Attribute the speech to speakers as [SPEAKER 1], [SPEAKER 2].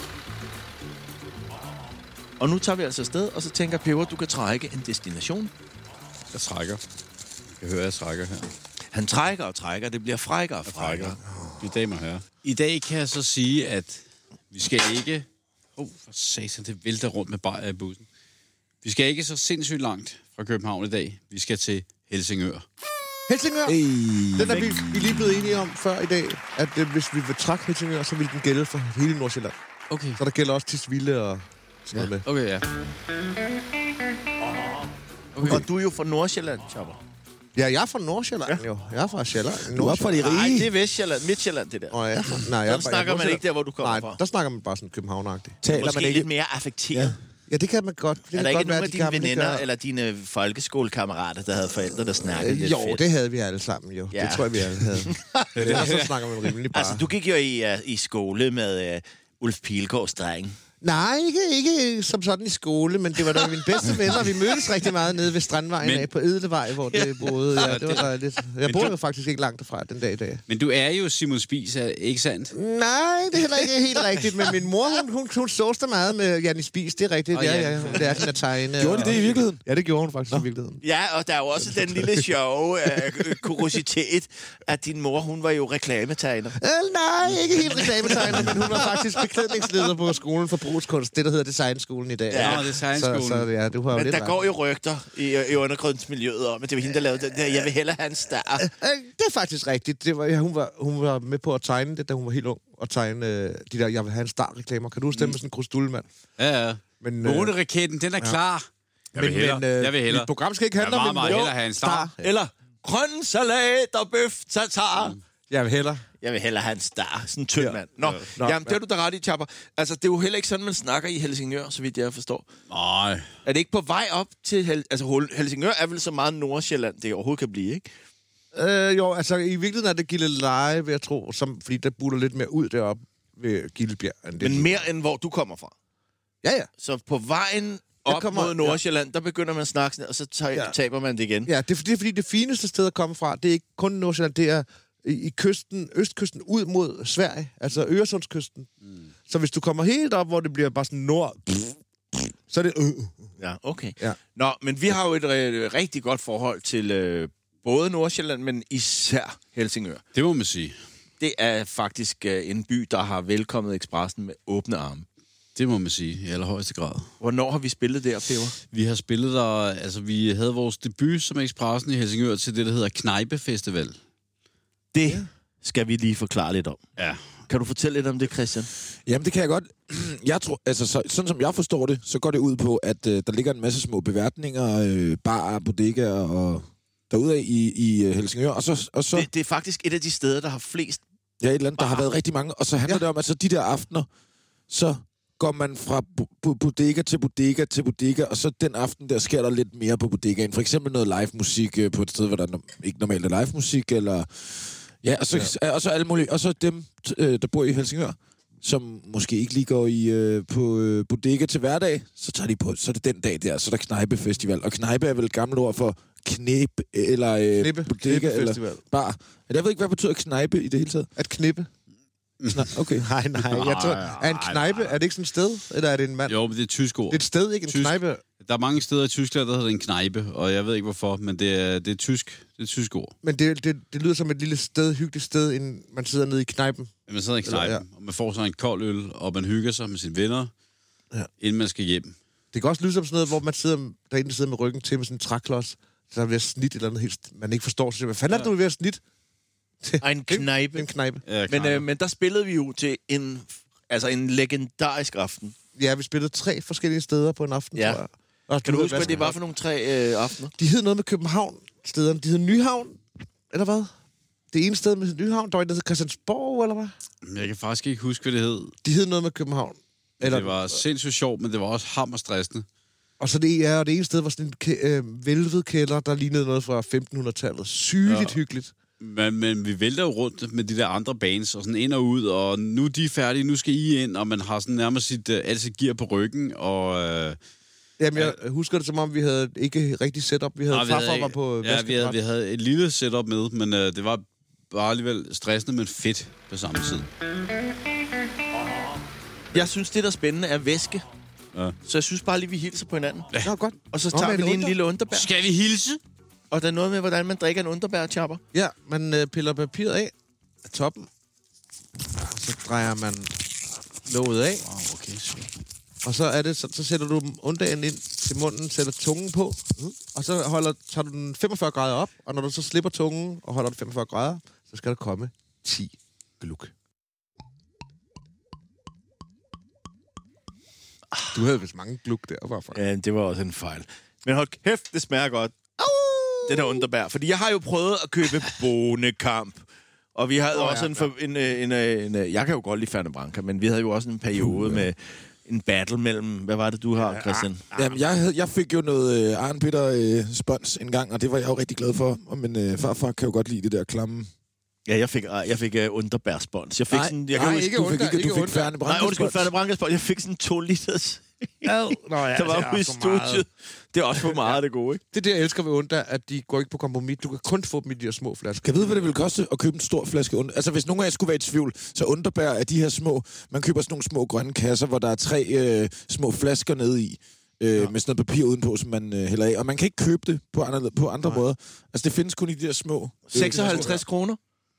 [SPEAKER 1] Og nu tager vi altså afsted, og så tænker Peber, du kan trække en destination.
[SPEAKER 2] Jeg trækker. Jeg hører, jeg trækker her.
[SPEAKER 1] Han trækker og trækker, det bliver frækkere og
[SPEAKER 2] Trækker.
[SPEAKER 1] frækkere.
[SPEAKER 2] Mine damer og herrer. I dag kan jeg så sige, at vi skal ikke... Åh, oh, for satan, det vælter rundt med bajer i bussen. Vi skal ikke så sindssygt langt fra København i dag. Vi skal til Helsingør.
[SPEAKER 3] Helsingør, hey. den er vi, vi lige blevet enige om før i dag, at øh, hvis vi vil trække Helsingør, så vil den gælde for hele Nordsjælland.
[SPEAKER 2] Okay.
[SPEAKER 3] Så der gælder også Tisvilde og sådan noget med.
[SPEAKER 2] Okay, ja.
[SPEAKER 1] Okay. Og du er jo fra Nordsjælland, Chopper.
[SPEAKER 3] Ja, jeg er fra Nordsjælland ja. jo. Jeg er fra Sjælland. Du
[SPEAKER 4] er fra de
[SPEAKER 1] Nej,
[SPEAKER 4] rige.
[SPEAKER 1] det er Vestsjælland, Midtsjælland, det der.
[SPEAKER 3] Og jeg er fra, nej, jeg
[SPEAKER 1] Der
[SPEAKER 3] er fra-
[SPEAKER 1] snakker
[SPEAKER 3] jeg er
[SPEAKER 1] man ikke der, hvor du kommer
[SPEAKER 3] nej,
[SPEAKER 1] fra.
[SPEAKER 3] der snakker man bare sådan københavneragtigt.
[SPEAKER 4] Taler
[SPEAKER 1] Måske
[SPEAKER 4] man ikke...
[SPEAKER 1] lidt mere
[SPEAKER 3] Ja.
[SPEAKER 1] affekteret. Ja.
[SPEAKER 3] ja, det kan man godt. Det
[SPEAKER 1] Er
[SPEAKER 3] kan
[SPEAKER 1] der ikke
[SPEAKER 3] godt
[SPEAKER 1] nogen af
[SPEAKER 3] at de
[SPEAKER 1] dine
[SPEAKER 3] kan, men det
[SPEAKER 1] veninder
[SPEAKER 3] gør-
[SPEAKER 1] eller dine folkeskolekammerater, der havde forældre, der snakkede
[SPEAKER 3] Øh,
[SPEAKER 1] lidt
[SPEAKER 3] Jo,
[SPEAKER 1] fedt?
[SPEAKER 3] det havde vi alle sammen jo.
[SPEAKER 1] Ja.
[SPEAKER 3] Det tror jeg, vi alle havde. Ellers så snakker man rimelig bare.
[SPEAKER 1] Altså, du gik jo i, uh, i skole med uh, Ulf Pilgaards dreng.
[SPEAKER 3] Nej, ikke, ikke som sådan i skole, men det var da mine bedste venner. Vi mødtes rigtig meget nede ved Strandvejen
[SPEAKER 2] Men-
[SPEAKER 3] men... af på Edelvej, hvor det boede. Ja, det var
[SPEAKER 2] det-
[SPEAKER 3] dejligt. Jeg
[SPEAKER 2] Men
[SPEAKER 3] bor
[SPEAKER 2] du-
[SPEAKER 3] jo faktisk ikke langt derfra den dag i dag.
[SPEAKER 2] Men du er jo Simon Spies, er- ikke sandt?
[SPEAKER 3] Nej, det er heller ikke helt rigtigt, men min mor, hun, hun, hun sås der meget med Janni Spis, det er rigtigt.
[SPEAKER 2] Og
[SPEAKER 3] Ja,
[SPEAKER 2] Janni.
[SPEAKER 3] ja, hun lærte hende at tegne.
[SPEAKER 4] Gjorde de det i virkeligheden?
[SPEAKER 3] Ja, det gjorde hun faktisk Nå. i virkeligheden.
[SPEAKER 1] Ja, og der er jo også den lille sjove uh, kuriositet, at din mor, hun var jo reklametegner.
[SPEAKER 3] Øh, nej, ikke helt reklametegner, men hun var faktisk beklædningsleder på skolen for brugskunst, det der hedder Designskolen i dag.
[SPEAKER 2] Ja, Designskolen.
[SPEAKER 3] Så, så ja, du har jo
[SPEAKER 1] Men
[SPEAKER 3] lidt
[SPEAKER 1] der
[SPEAKER 3] ret.
[SPEAKER 1] går jo rygter i, i undergrundsmiljøet om, at det var hende, der lavede den der, jeg vil hellere have en star.
[SPEAKER 3] Øh, det er faktisk rigtigt. Det var, ja, hun, var, hun var med på at tegne det, da hun var helt ung. Og tegne øh, de der, jeg vil have en star-reklamer. Kan du stemme mm. med sådan en krustulmand?
[SPEAKER 2] Ja, ja.
[SPEAKER 3] Men, øh,
[SPEAKER 2] Måneraketten, den er klar. øh, Jeg vil hellere. jeg vil hellere.
[SPEAKER 3] Mit program skal ikke
[SPEAKER 2] Jeg vil
[SPEAKER 3] handle
[SPEAKER 2] meget,
[SPEAKER 3] om en
[SPEAKER 2] meget
[SPEAKER 3] mål.
[SPEAKER 2] hellere have en star.
[SPEAKER 1] Eller grøn salat og bøf tatar.
[SPEAKER 3] Jeg vil hellere.
[SPEAKER 1] Jeg vil hellere have en star. Sådan en tynd Mm. ja. mand. Nå,
[SPEAKER 3] Nå,
[SPEAKER 1] ja. jamen, det har du da ret i, Chapper. Altså, det er jo heller ikke sådan, man snakker i Helsingør, så vidt jeg forstår.
[SPEAKER 2] Nej.
[SPEAKER 1] Er det ikke på vej op til... Hel altså, Hol- Helsingør er vel så meget Nordsjælland, det overhovedet kan blive, ikke?
[SPEAKER 3] Øh, jo, altså i virkeligheden er det Gilleleje, vil jeg tro. Som, fordi der buller lidt mere ud deroppe ved Gillebjerg. End det.
[SPEAKER 1] Men mere end hvor du kommer fra.
[SPEAKER 3] Ja, ja.
[SPEAKER 1] Så på vejen op
[SPEAKER 3] kommer-
[SPEAKER 1] mod Nordsjælland, der begynder man at snakke, sådan, og så tager, ja.
[SPEAKER 3] Ja.
[SPEAKER 1] taber man det igen.
[SPEAKER 3] Ja, det er, fordi- det er fordi det fineste sted at komme fra, det er ikke kun Nordsjælland, det er i, i kysten, østkysten ud mod Sverige, altså Øresundskysten. Mm. Så hvis du kommer helt op, hvor det bliver bare sådan nord, pff, pff, så er det øh.
[SPEAKER 1] Ja, okay. Ja.
[SPEAKER 3] Ja.
[SPEAKER 1] Nå, men vi har jo et øh, rigtig godt forhold til øh, både Nordsjælland, men især Helsingør.
[SPEAKER 2] Det må man sige.
[SPEAKER 1] Det er faktisk øh, en by, der har velkommet Expressen med åbne arme.
[SPEAKER 2] Det må man sige, i allerhøjeste grad.
[SPEAKER 1] Hvornår har vi spillet der, Peber?
[SPEAKER 2] Vi har spillet der, altså vi havde vores debut som Expressen i Helsingør til det, der hedder Knejpe Festival.
[SPEAKER 1] Det skal vi lige forklare lidt om.
[SPEAKER 2] Ja.
[SPEAKER 1] Kan du fortælle lidt om det, Christian?
[SPEAKER 4] Jamen, det kan jeg godt. Jeg tror, altså, så, sådan som jeg forstår det, så går det ud på, at øh, der ligger en masse små beværtninger, øh, barer, bodegaer og derude i, i øh, Helsingør. Og så, og så
[SPEAKER 1] Det, det er faktisk et af de steder, der har flest...
[SPEAKER 4] ja, et eller andet, der har været rigtig mange. Og så handler ja. det om, at så de der aftener, så går man fra bo- bo- bodega til bodega til bodega, og så den aften der sker der lidt mere på bodegaen. For eksempel noget live musik øh, på et sted, hvor der no- ikke normalt er live musik, eller... Ja, og så, ja. Og så alle mulige... Og så dem, t- øh, der bor i Helsingør, som måske ikke lige går i, øh, på øh, bodega til hverdag, så tager de på, så er det den dag der, så er der knejpefestival. Og knejpe er vel et gammelt ord for knep, eller øh,
[SPEAKER 3] Knippe.
[SPEAKER 4] bodega,
[SPEAKER 3] Knippefestival.
[SPEAKER 4] eller bar. Men jeg ved ikke, hvad betyder knejpe i det hele taget?
[SPEAKER 3] at knippe.
[SPEAKER 4] Snak, okay.
[SPEAKER 3] Nej, nej, jeg tror, er en knejpe, er det ikke sådan et sted, eller er det en mand? Jo.
[SPEAKER 2] Jo, men det er et tysk ord.
[SPEAKER 3] Det er et sted, ikke en
[SPEAKER 2] Tysk.
[SPEAKER 3] Tysk. knejpe.
[SPEAKER 2] Der er mange steder i Tyskland, der hedder det en knejpe, og jeg ved ikke hvorfor, men det er, det er, tysk, det er et tysk ord.
[SPEAKER 3] Men det, det, det lyder som et lille sted, hyggeligt sted, inden man sidder nede i knejpen.
[SPEAKER 2] Man sidder i knejpen,
[SPEAKER 3] Eller,
[SPEAKER 2] og man får sig en kold øl, og man hygger sig med sine venner, ja. inden man skal hjem.
[SPEAKER 3] Det kan også lyde som sådan noget, hvor man sidder, derinde sidder med ryggen til med sådan en træklods, så der bliver snit et eller andet helt, man ikke forstår. Så siger man, hvad fanden er det, du er ved at snit?
[SPEAKER 1] Ej, en
[SPEAKER 3] Det er en
[SPEAKER 1] knejpe.
[SPEAKER 3] knejpe.
[SPEAKER 2] Ja,
[SPEAKER 1] Men, øh,
[SPEAKER 2] øh,
[SPEAKER 1] men der spillede vi jo til en, altså en legendarisk aften.
[SPEAKER 3] Ja, vi spillede tre forskellige steder på en aften,
[SPEAKER 1] Ja.
[SPEAKER 3] tror jeg. Og
[SPEAKER 1] Kan du huske, hvad det var
[SPEAKER 3] Vaskehavn.
[SPEAKER 1] for nogle tre øh, aftener?
[SPEAKER 3] De hed noget med København stederne. De hed Nyhavn, eller hvad? Det ene sted med Nyhavn, der var et, der hed Christiansborg, eller hvad?
[SPEAKER 2] jeg kan faktisk ikke huske, hvad det hed.
[SPEAKER 3] De hed noget med København.
[SPEAKER 2] Eller...
[SPEAKER 3] Eller,
[SPEAKER 2] Det var sindssygt sjovt, men det var også hammerstressende.
[SPEAKER 3] Og så det, ja, og det ene sted var sådan en kæ- øh, vælvet kælder, der lignede noget fra 1500-tallet. Sygeligt ja. hyggeligt.
[SPEAKER 2] Men, men vi vælter jo rundt med de der andre bands, og sådan ind og ud, og nu er de færdige, nu skal I ind, og man har sådan nærmest sit, øh, alt sit gear på ryggen, og... Øh,
[SPEAKER 3] Jamen, jeg husker det som om, vi havde ikke rigtig setup. Vi havde
[SPEAKER 2] nej, vi havde
[SPEAKER 3] farfar var
[SPEAKER 2] ikke-
[SPEAKER 3] på
[SPEAKER 2] ja, vi havde, vi
[SPEAKER 3] havde.
[SPEAKER 2] havde et lille setup med, men øh, det var bare alligevel stressende, men fedt på samme tid.
[SPEAKER 1] Jeg synes, det der er spændende er væske.
[SPEAKER 2] Ja.
[SPEAKER 1] Ja. Så jeg synes bare lige, vi hilser på hinanden. Ja.
[SPEAKER 3] Nå, godt.
[SPEAKER 1] Og så
[SPEAKER 3] Nå,
[SPEAKER 1] tager
[SPEAKER 3] men
[SPEAKER 1] vi
[SPEAKER 3] en
[SPEAKER 1] lige en
[SPEAKER 3] under-
[SPEAKER 1] lille underbær.
[SPEAKER 2] Skal vi hilse?
[SPEAKER 1] Og der er noget med, hvordan man drikker en underbær-chapper.
[SPEAKER 3] Ja, man øh, piller papiret af af toppen, og så drejer man låget af,
[SPEAKER 2] Wow, okay, sygt.
[SPEAKER 3] og så, er det, så, så sætter du undagen ind til munden, sætter tungen på, og så holder, tager du den 45 grader op, og når du så slipper tungen og holder den 45 grader, så skal der komme 10 gluk. Du havde vist mange gluk der, hvorfor? Ja.
[SPEAKER 1] Ja, det var også en fejl. Men hold kæft, det smager godt. Det der underbær. Fordi jeg har jo prøvet at købe bonekamp. Og vi havde oh, også ja, en, for, en, øh, en, øh, en, øh, Jeg kan jo godt lide Ferne Branca, men vi havde jo også en periode med en battle mellem... Hvad var det, du har, Christian?
[SPEAKER 4] Jamen, jeg, havde, jeg fik jo noget øh, arnbitter øh, spons en gang, og det var jeg jo rigtig glad for. Og Men øh, farfar kan jo godt lide det der klamme.
[SPEAKER 1] Ja, jeg fik, øh, jeg fik uh, underbærspons. Jeg fik sådan... Jeg
[SPEAKER 4] nej,
[SPEAKER 1] huske-
[SPEAKER 4] ikke du fik,
[SPEAKER 3] ondt,
[SPEAKER 4] ikke,
[SPEAKER 3] ikke
[SPEAKER 4] du fik
[SPEAKER 3] ondt.
[SPEAKER 4] færne
[SPEAKER 1] Nej, undskyld,
[SPEAKER 4] brændespons.
[SPEAKER 1] Ferne Branca-spons. Jeg fik sådan to liters,
[SPEAKER 3] Nå, ja,
[SPEAKER 1] der var ude i
[SPEAKER 3] det, er for meget.
[SPEAKER 1] studiet. Det er også for meget af det gode, ikke?
[SPEAKER 3] det er det, jeg elsker ved Unda, at de går ikke på kompromis. Du kan kun få dem i de her små flasker.
[SPEAKER 4] Kan jeg vide, hvad det ville koste at købe en stor flaske under... Altså, hvis nogen af jer skulle være i tvivl, så underbær er de her små... Man køber sådan nogle små grønne kasser, hvor der er tre øh, små flasker nede i. Øh, ja. Med sådan noget papir udenpå, som man øh, hælder af. Og man kan ikke købe det på andre, på andre måder. Altså, det findes kun i de der små... øh,
[SPEAKER 1] 56 kroner.